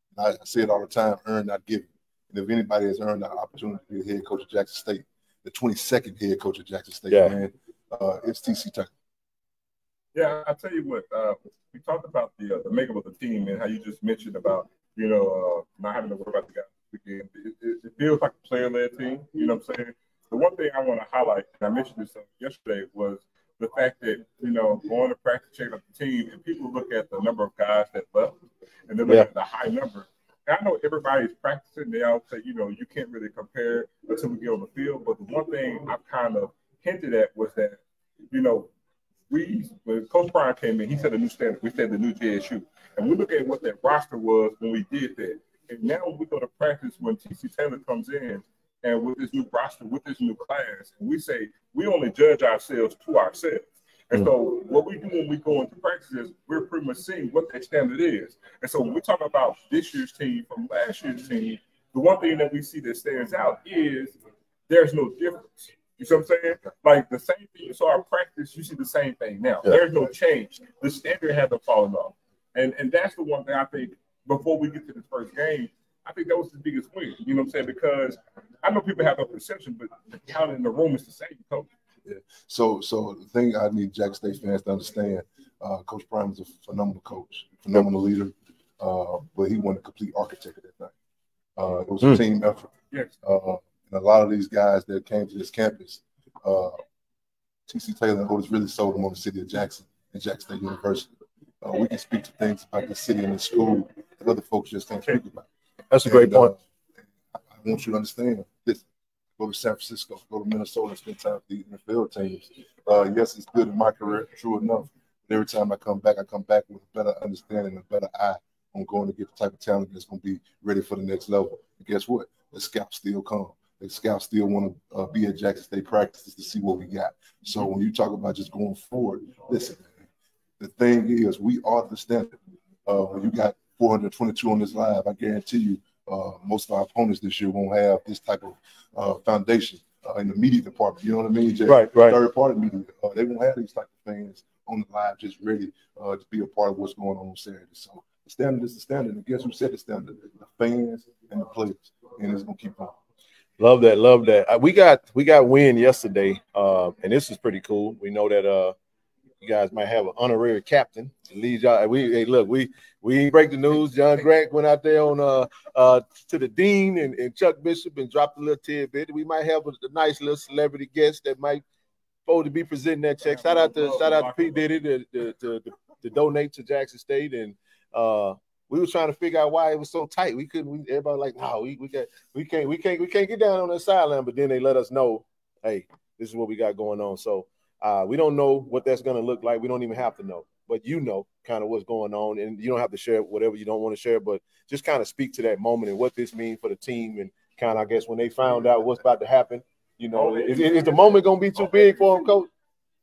I say it all the time: earn, not given. And if anybody has earned the opportunity to be the head coach of Jackson State, the 22nd head coach of Jackson State, Yeah. man, uh, it's TC Taylor. Yeah, I tell you what, uh, we talked about the uh, the makeup of the team and how you just mentioned about you know uh, not having to worry about the guys this weekend. It, it, it feels like a player led team. You know what I'm saying? The one thing I want to highlight, and I mentioned this yesterday, was the fact that you know going to practice checking out the team, and people look at the number of guys that left, and they look Yeah. at the high number. And I know everybody's practicing. They all say, you know, you can't really compare until we get on the field. But the one thing I kind of hinted at was that, you know, we when Coach Prime came in, he set a new standard. We said the new JSU, and we look at what that roster was when we did that. And now we go to practice when TC Taylor comes in, and with this new roster, with this new class, and we say we only judge ourselves to ourselves. And so mm-hmm. what we do when we go into practice is we're pretty much seeing what that standard is. And so when we talk about this year's team from last year's team, the one thing that we see that stands out is there's no difference. You see what I'm saying? Like the same thing you saw in practice, you see the same thing now. Yeah. There's no change. The standard hasn't fallen off. And and that's the one thing I think before we get to this first game, I think that was the biggest win. You know what I'm saying? Because I know people have a perception, but the talent in the room is the same, coach. So, so the thing I need Jack State fans to understand, uh, Coach Prime is a phenomenal coach, phenomenal leader, uh, but he wasn't a complete architect of that thing. Uh, it was a Mm. team effort. Yes. Uh, and a lot of these guys that came to this campus, uh, TC Taylor and Otis really sold them on the city of Jackson and Jack State University. Uh, we can speak to things about the city and the school that other folks just can't speak about. That's a great And, point. uh, I want you to understand this. Go to San Francisco, go to Minnesota, spend time with the NFL teams. Uh, yes, it's good in my career, true enough. But every time I come back, I come back with a better understanding, a better eye on going to get the type of talent that's going to be ready for the next level. And guess what? The scouts still come. The scouts still want to uh, be at Jackson State practices to see what we got. So when you talk about just going forward, listen, the thing is, we are the standard. Uh, when you got 422 on this live, I guarantee you, uh, most of our opponents this year won't have this type of uh, foundation uh, in the media department. You know what I mean? Just Right, right. Third party media, uh, they won't have these type of fans on the live just ready uh, to be a part of what's going on on Saturday. So the standard is the standard. And guess who set the standard? The fans and the players. And it's gonna keep on. Love that, love that. Uh, we got we got win yesterday, uh, and this is pretty cool. We know that uh, you guys might have an honorary captain. Lead y'all. We hey, look, we we break the news. John Grant went out there on uh uh to the dean and, and Chuck Bishop and dropped a little tidbit. We might have a, a nice little celebrity guest that might supposed to be presenting that check. Shout out to shout out to P. Diddy to to, to, to, to donate to Jackson State and uh we was trying to figure out why it was so tight. We couldn't. We, everybody like, no, we we got we can't we can't we can't get down on the sideline. But then they let us know, hey, this is what we got going on. So uh, we don't know what that's going to look like. We don't even have to know, but you know kind of what's going on, and you don't have to share whatever you don't want to share, but just kind of speak to that moment and what this means for the team, and kind of I guess when they found out what's about to happen, you know, is, is the moment going to be too big for them, coach?